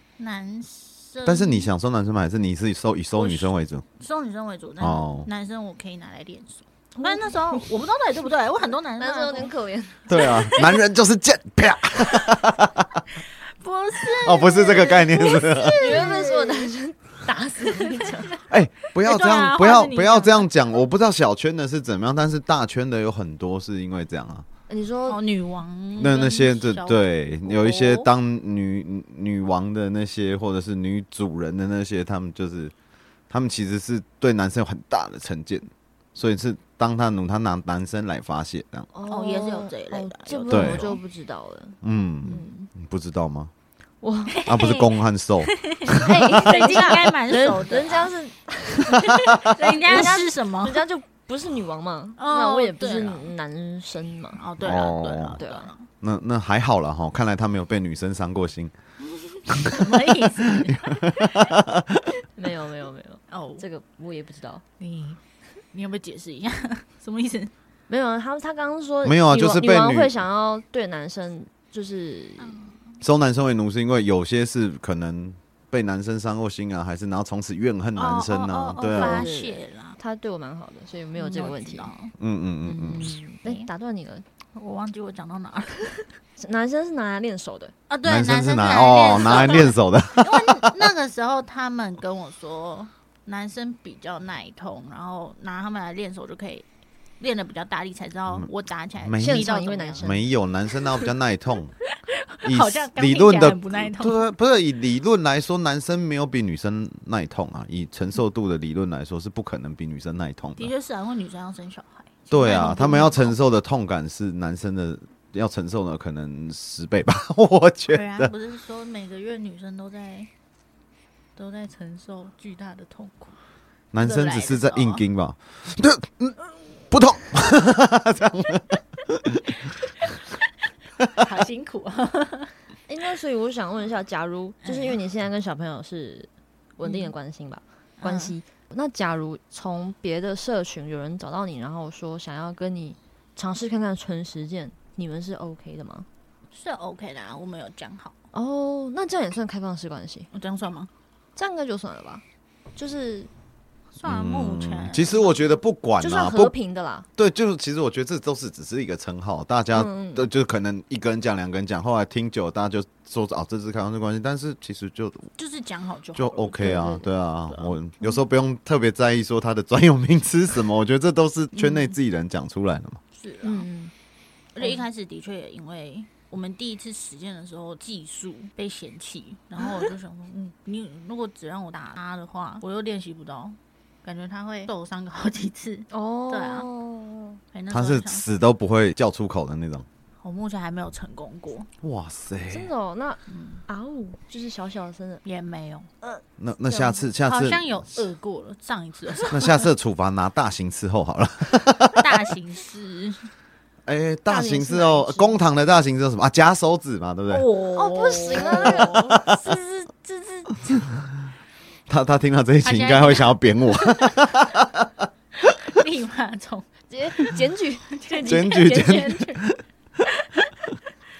男生，但是你想收男生吗？还是你是收以收我女生为主？收女生为主，但哦男生我可以拿来练手。但那时候我不知道到底对不对，我很多男生男拿生来有跟点我可怜， 对啊，男人就是贱， 啪！不是 哦，不是这个概念，是不是？你会被所有男生打死我跟你讲。 哎、不要哎这对啊样，话不要是你不要讲这样讲。我不知道小圈的是怎么样，但是大圈的有很多是因为这样啊。你说哦，女王那那跟些这小对有一些国当女女王的那些，或者是女主人的那些，他们就是他们其实是对男生有很大的成见，所以是当他奴，他拿男生来发泄这样。哦也是有这一类的哦这有部这分种我就不知道 了。嗯，嗯，你不知道吗？我啊，不是攻和受， 哎，人家应该蛮熟人的啊，人家是人家是什么人？家就不是女王嘛，哦那我也不是对啦男生嘛。哦，对了，对哦了，对对啊了，那那还好了哈。看来他没有被女生伤过心。什么意思？ 没有没有没有，哦，这个我也不知道。你你有没有解释一下 什么意思？没有啊，他他刚刚说没有啊女就王是被女王女会想要对男生就是收男生为奴是因为有些是可能被男生伤过心啊，还是然后从此怨恨男生哦啊哦哦，哦对啊发，泄啦，他对我蛮好的，所以没有这个问题我。知嗯嗯嗯嗯，嗯，哎，打断你了，道我忘记我讲到哪儿了男生是拿来练手的，啊？对，生是拿拿哦拿来练练 手的，手。那个时候他们跟我说，男生比较耐痛，然后拿他们来练手就可以练的比较大力，才知道我打起来嗯没力现道场因怎为么男样。生没有男生哪有比较耐痛？以 好像刚理听论起来的很不耐痛对，啊不是以理论来说，男生没有比女生耐痛啊。以承受度的理论来说，是不可能比女生耐痛的的。确是啊，因为女生要生小孩。对啊，他们要承受。受的痛感是男生的要承受的可能十倍吧， 我觉对啊，得。不是说每个月女生都在都在承受巨大的痛 苦。男生只是在硬盯吧，对，嗯，不痛。好辛苦啊！哎，那所以我想问一下，假如就是因为你现在跟小朋友是稳定的关系吧，关系，那假如从别的社群有人找到你，然后说想要跟你尝试看看纯实践，你们是 OK 的吗？是 OK 的、啊，我们有讲好，哦，那这样也算开放式关系，我这样算吗？这样应该就算了吧，就是算啊，目前、其实我觉得不管就啊，算不和平的啦，对，就是其实我觉得这都是只是一个称号，大家嗯嗯都就是可能一个人讲两个人讲，后来听久了大家就说哦，这是开放式关系，但是其实就就是讲好就好就了 OK 啊，对对啊，对啊我有时候不用特别在意说他的专有名词是什么，我觉得这都是圈内自己人讲出来的嘛。是啊，嗯，而且一开始的确也因为。我们第一次实践的时候，技术被嫌弃，然后我就想说，嗯，你如果只让我打他的话，我又练习不到，感觉他会受伤个好几次。哦，对啊哎嗯那时他候是想死都不会叫出口的那种。我目前还没有成功过，哇塞，真的哦，那嗯啊呜，就是小小声的，也没有，那那下次下好次像 有饿过了，上一次的时候那下次的处罚拿大型伺候好了。大型是哎，大大型型是伺候哪一，只公堂的大型伺候什么啊？夹手指嘛，对不对？哦哦不行啊啊，是是这是他他听到这一他集现应在该会想要扁我。立马 从，直接检举检检举检检举，